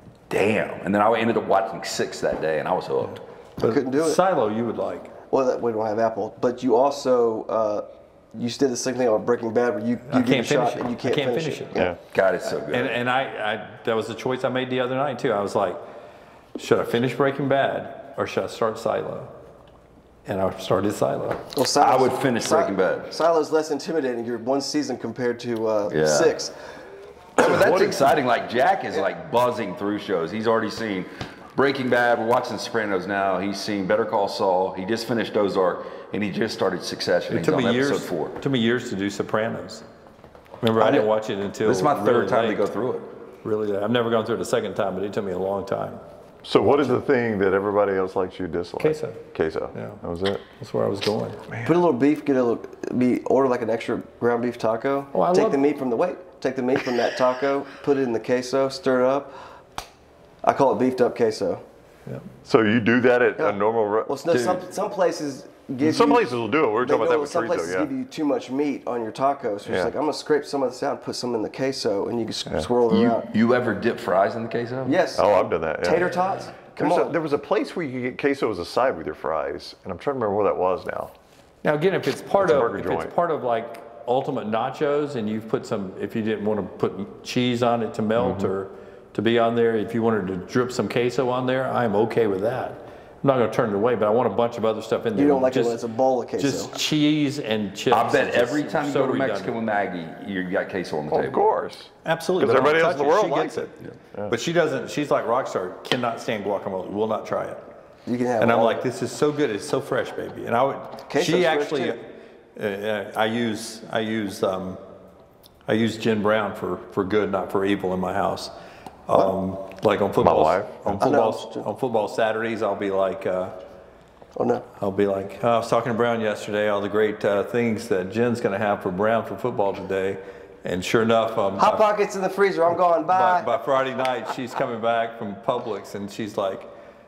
damn. And then I ended up watching six that day, and I was hooked. I couldn't do it. Silo, you would like. Well, that, we don't have Apple, but you also uh, you did the same thing on Breaking Bad, where you, you I give can't a shot finish it. and you can't, can't finish, finish it. it. yeah. God, it's so good. And, and I, I, that was the choice I made the other night too. I was like, should I finish Breaking Bad or should I start Silo? And I started Silo. Well, Silo's- I would finish Si- Breaking Bad. Silo's less intimidating. You're one season compared to uh, Yeah. six. but that's exciting. Like Jack is like buzzing through shows. He's already seen Breaking Bad. We're watching Sopranos now. He's seen Better Call Saul. He just finished Ozark, and he just started Succession. It took me years. four. Took me years to do Sopranos. Remember, I, didn't watch it until This is my third really time late. to go through it. Really. I've never gone through it a second time, but it took me a long time. So what is the thing that everybody else likes you dislike? Queso. Queso. Yeah. That was it. That's where I was going. Put a little beef, get a little, be order like an extra ground beef taco. Oh, I take love- the meat from the wait. Take the meat from that taco, put it in the queso, stir it up. I call it beefed up queso. Yeah. So you do that at Yeah. a normal. Re- Well, no, some some places give some you, places will do it. We We're they talking about that know with some chorizo. places Yeah. give you too much meat on your tacos. So Yeah. it's like I'm gonna scrape some of this out and put some in the queso, and you can s swirl it You, around. you ever dip fries in the queso? Yes. Oh, I've done that. Yeah. Tater tots. Come There's a- on. there was a place where you could get queso as a side with your fries, and I'm trying to remember where that was now. Now again, if it's part It's of if joint. it's part of like ultimate nachos, and you've put some, if you didn't want to put cheese on it to melt Mm-hmm. or to be on there, if you wanted to drip some queso on there, I'm okay with that. I'm not going to turn it away, but I want a bunch of other stuff in there. You don't like it Just- when it's a bowl of queso. Just cheese and chips. I bet every time you so go to redundant. Mexican with Maggie, you got queso on the Well, table. of course. Absolutely. 'Cause but everybody else in the world it. She likes gets it. But she doesn't. She's like Rockstar. Cannot stand guacamole. Will not try it. You can have. And I'm like, this is so good. It's so fresh, baby. And I would. Queso's she fresh, actually. too. Uh, uh, I use. I use. Um, I use Jen Brown for for good, not for evil, in my house. Um, like on football. wife. On football. On football Saturdays, I'll be like. Uh, Oh no. I'll be like, oh, I was talking to Brown yesterday, all the great uh, things that Jen's going to have for Brown for football today. And sure enough, um, Hot pockets in the freezer. I'm going. by, Bye. by Friday night, she's coming back from Publix, and she's like,